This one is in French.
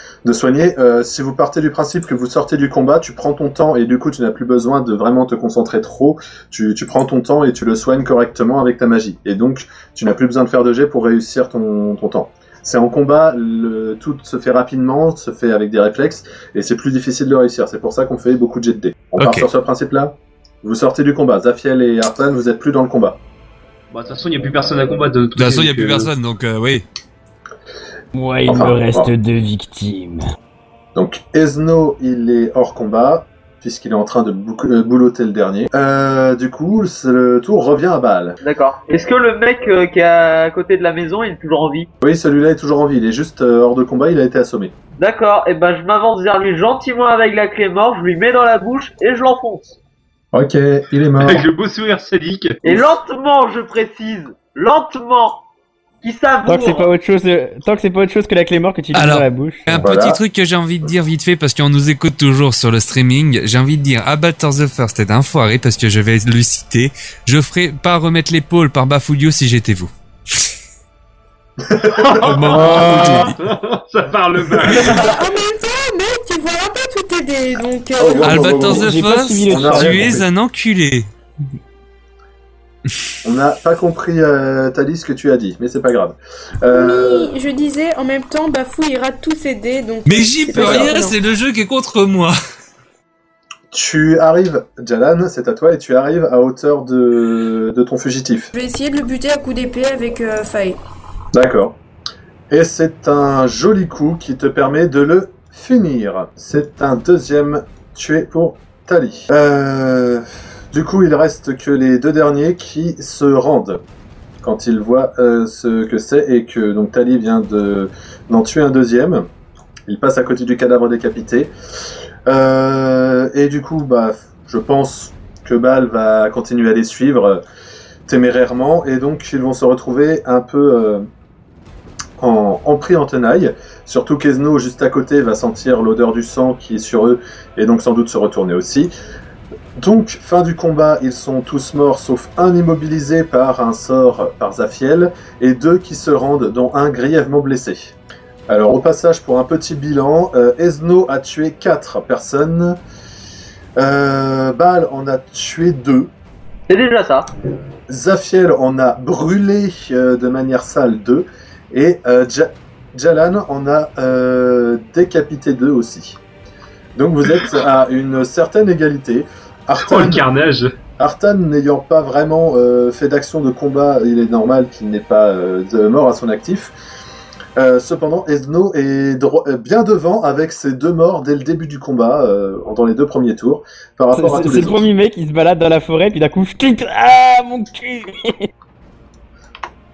de soigner, euh, si vous partez du principe que vous sortez du combat, tu prends ton temps et du coup tu n'as plus besoin de vraiment te concentrer trop. Tu, tu prends ton temps et tu le soignes correctement avec ta magie. Et donc tu n'as plus besoin de faire de jet pour réussir ton, ton temps. C'est en combat, le, tout se fait rapidement, se fait avec des réflexes et c'est plus difficile de le réussir. C'est pour ça qu'on fait beaucoup de jet de dés. On part Ok. sur ce principe-là Vous sortez du combat. Zafiel et Artan, vous êtes plus dans le combat. Bah, de toute façon, il n'y a plus personne à combattre. De De toute façon, il n'y a donc, plus euh, personne, donc euh, oui. Moi, il Enfin, me reste enfin. deux victimes. Donc Esno, il est hors combat. puisqu'il est en train de bouc- euh, boulotter le dernier. Euh, du coup, c'est- le tour revient à balle. D'accord. Est-ce que le mec euh, qui est à côté de la maison, il est toujours en vie Oui, celui-là est toujours en vie, il est juste euh, hors de combat, il a été assommé. D'accord, et ben je m'avance vers lui gentiment avec la clé morte, je lui mets dans la bouche et je l'enfonce. Ok, il est mort. Avec le beau sourire sadique. Et lentement, je précise, lentement, qui Tant que c'est pas savoure. autre chose, de- tant que c'est pas autre chose que la clé morte que tu lui mets Alors. dans la bouche. Un Voilà. petit truc que j'ai envie de dire vite fait parce qu'on nous écoute toujours sur le streaming, j'ai envie de dire Abator the First est un foiré parce que je vais le citer. Je ferai pas remettre l'épaule par Bafoulio si j'étais vous. Oh, Au moment où j'ai dit. Ça parle mal. Ah, En même temps, mec, tu vois pas tout aider, donc... euh, Oh, ouais. Albator the J'ai pas First, suivi le truc. tu es un enculé. On n'a pas compris, euh, Thalie, ce que tu as dit, mais c'est pas grave. Euh, Oui, je disais, en même temps, Bafou ira tous aider, donc... Mais j'y c'est peux pas rien, grave. c'est le jeu qui est contre moi. tu arrives, Jalan, c'est à toi, et tu arrives à hauteur de, de ton fugitif. Je vais essayer de le buter à coups d'épée avec euh, Faye. D'accord. Et c'est un joli coup qui te permet de le finir. C'est un deuxième tué pour Tali. Euh, du coup, il reste que les deux derniers qui se rendent quand ils voient euh, ce que c'est et que donc Tali vient de d'en tuer un deuxième. Il passe à côté du cadavre décapité. Euh, et du coup, bah, je pense que Bal va continuer à les suivre euh, témérairement et donc ils vont se retrouver un peu euh, en, en pris en tenaille. Surtout qu'Ezno, juste à côté, va sentir l'odeur du sang qui est sur eux et donc sans doute se retourner aussi. Donc, fin du combat, ils sont tous morts sauf un immobilisé par un sort par Zafiel et deux qui se rendent, dont un grièvement blessé. Alors, au passage, pour un petit bilan, euh, Ezno a tué 4 personnes, euh, Baal en a tué 2, C'est déjà ça. Zafiel en a brûlé euh, de manière sale deux et euh, Ja- Jalan en a euh, décapité deux aussi. Donc vous êtes à une certaine égalité. Oh, Artan, le carnage. Artan n'ayant pas vraiment euh, fait d'action de combat, il est normal qu'il n'ait pas euh, de mort à son actif. Euh, cependant, Ezno est dro- euh, bien devant avec ses deux morts dès le début du combat, euh, dans les deux premiers tours, par C'est rapport à c'est- tous c'est les le autres. premier mec qui se balade dans la forêt, puis d'un coup, je clique, ah mon cul.